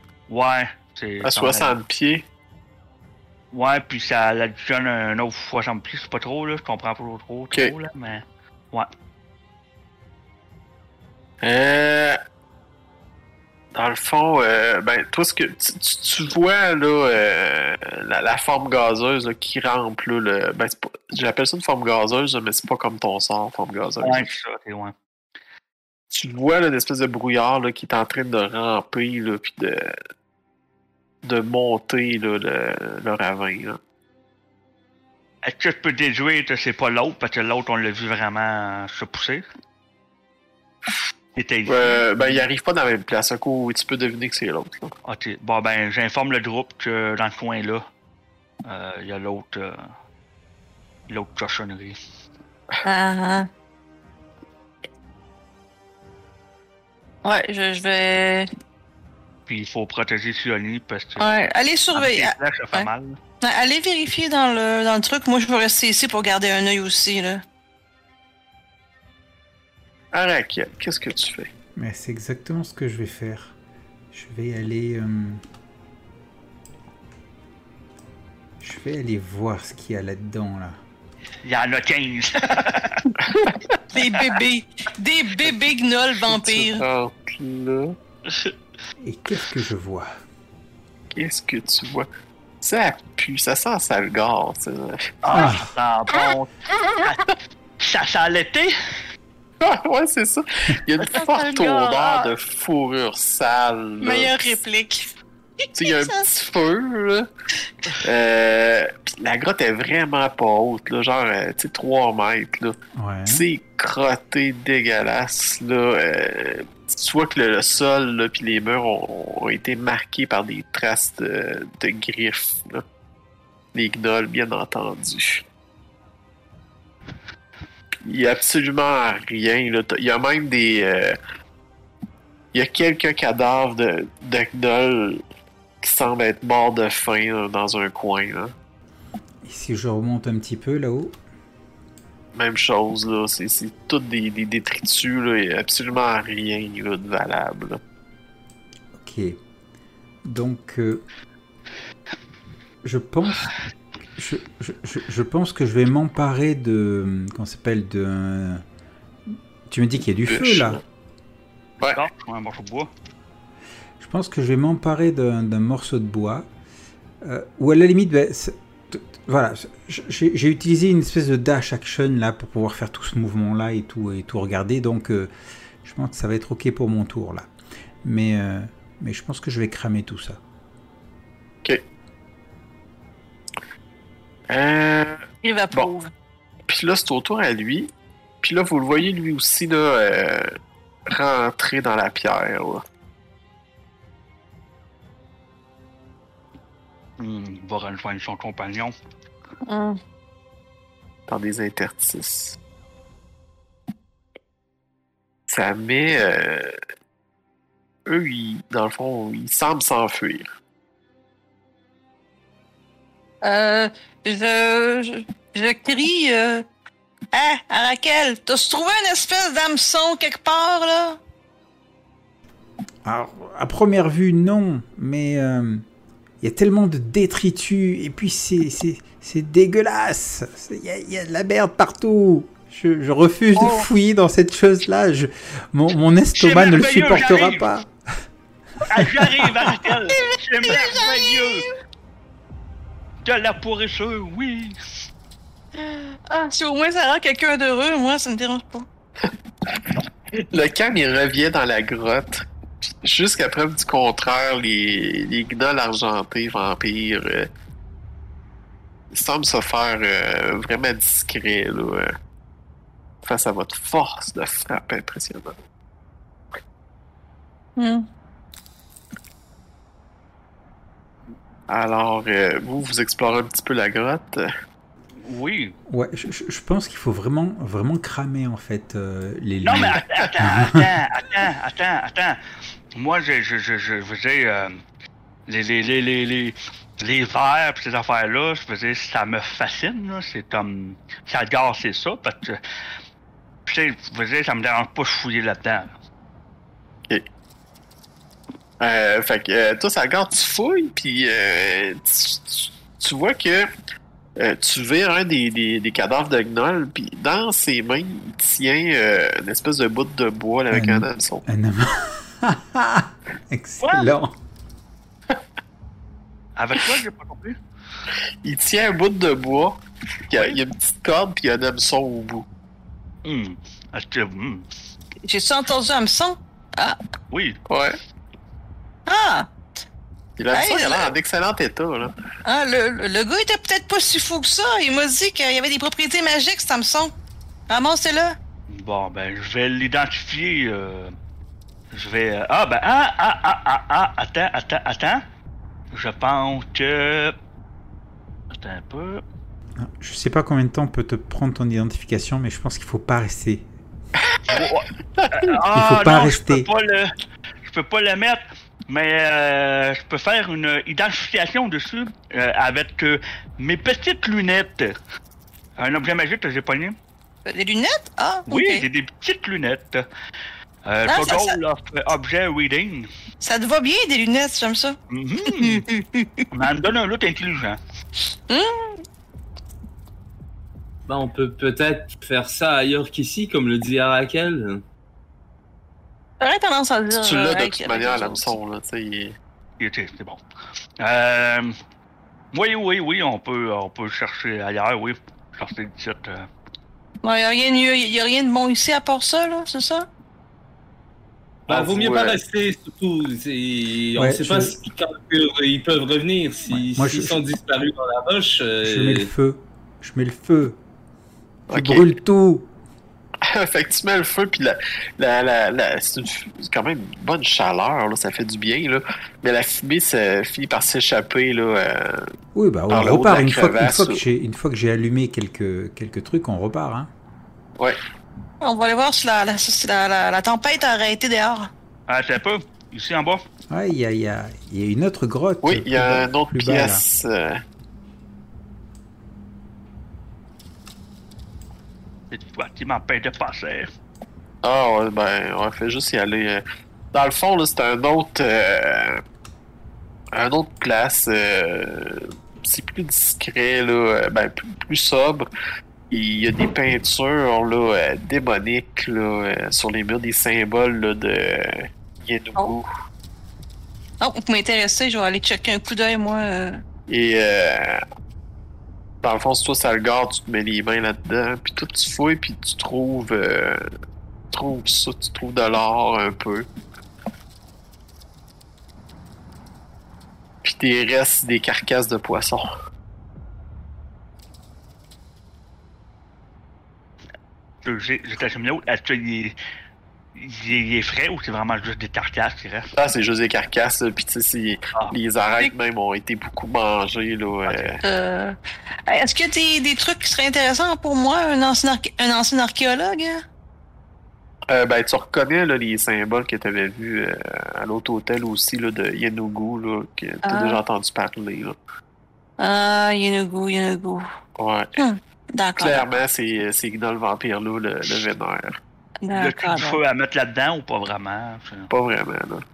Ouais, c'est... À 60 pieds. Ouais, puis ça l'additionne un autre 60 pieds, c'est pas trop, là, je comprends pas trop, trop, Ok. trop, là, mais... Euh, Dans le fond, euh, ben, toi, ce que tu, tu- tu vois, là, euh, la, la forme gazeuse là, qui rampe, là, le, ben, c'est pas- j'appelle ça une forme gazeuse, mais c'est pas comme ton sort, forme gazeuse. Ouais, c'est ça, c'est ouais. Tu vois, là, une espèce de brouillard là, qui est en train de ramper, là, puis de, de monter là, le, le ravin. Là. Est-ce que je peux déduire que c'est pas l'autre, parce que l'autre, on l'a vu vraiment euh, se pousser? C'était ici. Euh, ben, il arrive pas dans la même place. Un coup, tu peux deviner que c'est l'autre. là. Ok, bon, ben, j'informe le groupe que dans le coin-là, euh, il y a l'autre... euh, l'autre cochonnerie. Ah, ah. Ouais, je, je vais. Puis il faut protéger Sioni parce que. Ouais, allez Avec les surveiller. flèches, ça fait ouais. mal. Ouais, Allez vérifier dans le, dans le truc. Moi, je veux rester ici pour garder un œil aussi, là. Arakel, qu'est-ce que tu fais? Mais c'est exactement ce que je vais faire. Je vais aller. euh, Je vais aller voir ce qu'il y a là-dedans, là. Il y en a 15. Des bébés. Des bébés gnolls Tu vampires. rentres là. Et qu'est-ce que je vois Qu'est-ce que tu vois? Ça pue, ça sent salgard, ça. ah, ça sent bon. Ça sent l'été. Ah, ouais, c'est ça. Il y a une Ça sent forte odeur salgard. de fourrure sale. là. Meilleure réplique. Tu sais, il y a un Ça- petit feu, là. Euh, pis la grotte est vraiment pas haute, là, genre, euh, tu sais, 3 mètres, là. Ouais. C'est crotté, dégueulasse, là. Euh, tu vois que le, le sol, là, puis les murs ont, ont été marqués par des traces de, de griffes, là. Les gnolls, bien entendu. Il y a absolument rien, là. T'as- Il y a même des... euh, il y a quelques cadavres de, de gnolls qui semblent être morts de faim là, dans un coin, là. Et si je remonte un petit peu là-haut Même chose, là. C'est, c'est tout des, des détritus, là. Il y a absolument rien là, de valable. là. Ok. Donc, euh, je pense, je, je- je- je pense que je vais m'emparer de, qu'on s'appelle de. Tu me dis qu'il y a du feu Bûche, là. là. Ah, je prends un morceau de bois. Je pense que je vais m'emparer d'un d'un morceau de bois. Euh, ou à la limite, ben, c'est- t- t- voilà, j- j'ai j'ai utilisé une espèce de dash action là pour pouvoir faire tout ce mouvement là et tout et tout regarder. Donc, euh, je pense que ça va être ok pour mon tour là. Mais euh, mais je pense que je vais cramer tout ça. Euh, Il va Bon. Puis là, c'est au tour à lui. Puis là, vous le voyez lui aussi, là, euh, rentrer dans la pierre, là. Hmm, il va rejoindre son compagnon. Hum. dans des interstices. Ça met. euh, Eux, ils- dans le fond, ils semblent s'enfuir. Euh, je, je, je crie. Euh... Hein, à Raquel, t'as trouvé une espèce d'hameçon quelque part, là? Alors, à première vue, non, mais euh, il y a tellement de détritus, et puis c'est- c'est c'est dégueulasse. C'est- Il y, a- il y a de la merde partout. Je, je refuse de Oh. fouiller dans cette chose-là. Je- Mon, mon estomac ne le merveilleux, supportera j'arrive. pas. Ah, j'arrive, Ariel! C'est merveilleux! De la pourriture, oui! Ah, si au moins ça rend quelqu'un d'heureux, moi, ça me dérange pas. Le cam, il revient dans la grotte. Jusqu'à preuve du contraire, les, les gnolls argentés, vampires, euh, ils semblent se faire euh, vraiment discrets là, euh, face à votre force de frappe impressionnante. Hmm. Alors, euh, vous, vous explorez un petit peu la grotte. Oui! Ouais, je, je- je pense qu'il faut vraiment, vraiment cramer en fait euh, les Non, lieux. mais attends, attends, attends, attends, attends, attends! Moi, je, je, je, je faisais. euh, les, les, les, les, les, les verres pis ces affaires-là, je faisais. Ça me fascine, là. C'est comme. Ça gare, c'est ça, parce que. Tu sais, je faisais, ça me dérange pas de fouiller là-dedans. Euh, fait que euh, toi, ça regarde, tu fouilles, puis euh, tu, tu- tu vois que euh, tu vires un des, des, des cadavres de Gnoll, puis dans ses mains, il tient euh, une espèce de bout de bois là, avec Un- un hameçon. Un homme- Excellent. Avec quoi, j'ai pas compris? Il tient un bout de bois, puis il y a- il y a une petite corde, puis il y a un hameçon au bout. Hum. Est-ce que. hum, J'ai ça entendu hameçon? Oui. Ouais. Ah! Puis l'hameçon, Hey, euh, il a l'air là. en excellent état, là. Ah, le, le- le gars était peut-être pas si fou que ça. Il m'a dit qu'il y avait des propriétés magiques, cet hameçon. Ramassez-le. Bon, ben, je vais l'identifier. euh, Je vais. euh, Ah, ben, ah, ah, ah, ah, ah, attends, attends, attends. Je pense que. Attends un peu. Je sais pas combien de temps peut te prendre ton identification, mais je pense qu'il faut pas rester. Ah, faut pas non, rester. Je peux pas le, je peux pas le mettre, mais euh, je peux faire une identification dessus euh, avec euh, mes petites lunettes. Un objet magique que j'ai pogné. Des lunettes? Ah, Oui, ok. j'ai des petites lunettes. Euh, Ah, ça- Toggle ça- of Objet Reading. Ça te va bien, des lunettes, j'aime ça. Mhm. Mais elle me donne un look intelligent. Ben, on peut peut-être faire ça ailleurs qu'ici, comme le dit Arakel. J'aurais tendance à le dire. Tu euh, l'as de avec- toute avec manière, les autres. l'hameçon, là, tu sais. il est- Ok, c'est bon. Euh, oui, oui, oui, on peut, on peut chercher ailleurs, oui. Chercher d'ici. euh, Ouais, y a rien de mieux- y a rien de bon ici à part ça, là, c'est ça? Ben, Ah, vaut mieux ouais. pas rester, surtout. c'est- On Ouais, sait je- pas si, quand ils peuvent- ils peuvent revenir. Ouais. Si- S'ils Moi, je- sont disparus dans la roche. euh, Je mets le feu. Je mets le feu. Je Ok. brûle tout. fait que tu mets le feu, puis la, la, la, la- c'est une f- c'est quand même une bonne chaleur, là, ça fait du bien, là. Mais la fumée, ça finit par s'échapper, là. euh, Oui, bah on Par le haut de repart. la Une fois, que- une crevasse, fois que ou- j'ai- une fois que j'ai allumé quelques, quelques trucs, on repart. Hein. On va aller voir si la, la, si la, la- la tempête a arrêté dehors. Attends un peu, Ah, ici en bas. Ouais, il y a, il y a- il y a une autre grotte. Oui, il y a plus une bas- autre plus bas, là. pièce. euh, C'est toi qui m'empêche de passer. Ah ouais, ben on fait juste y aller. euh. Dans le fond, là, c'est un autre euh, un autre place. euh, c'est plus discret, là, euh, ben plus, plus sobre. Il y a des peintures là, euh, démoniques là, euh, sur les murs, des symboles là, de euh, Yenugu. Oh. Non, vous m'intéressez, je vais aller checker un coup d'œil, moi. euh. Et euh, dans le fond, si toi ça le garde, tu te mets les mains là-dedans, puis tout tu fouilles, puis tu trouves, euh, tu trouves ça, tu trouves de l'or un peu. Puis des restes des carcasses de poissons. Je- Euh, j'ai- J'étais chez l'autre. Est-ce qu'il est, il est- il est frais ou c'est vraiment juste des carcasses qui restent? Ah, c'est juste des carcasses, là, puis tu sais, c'est- Ah. les arêtes même ont été beaucoup mangées, là. euh. Euh, Est-ce qu'il y a des, des trucs qui seraient intéressants pour moi, un ancien, arché- un ancien archéologue? hein? Euh, ben, tu reconnais là, les symboles que tu avais vus euh, à l'autre hôtel aussi, là, de Yenugu, là, que tu as Ah. déjà entendu parler, là. Ah, Yenugu, Yenugu. Ouais. D'accord. Clairement, c'est c'est Gnol le vampire loup le, le vénère. Y a-tu D'accord. du feu à mettre là-dedans ou pas vraiment? Pas vraiment, là.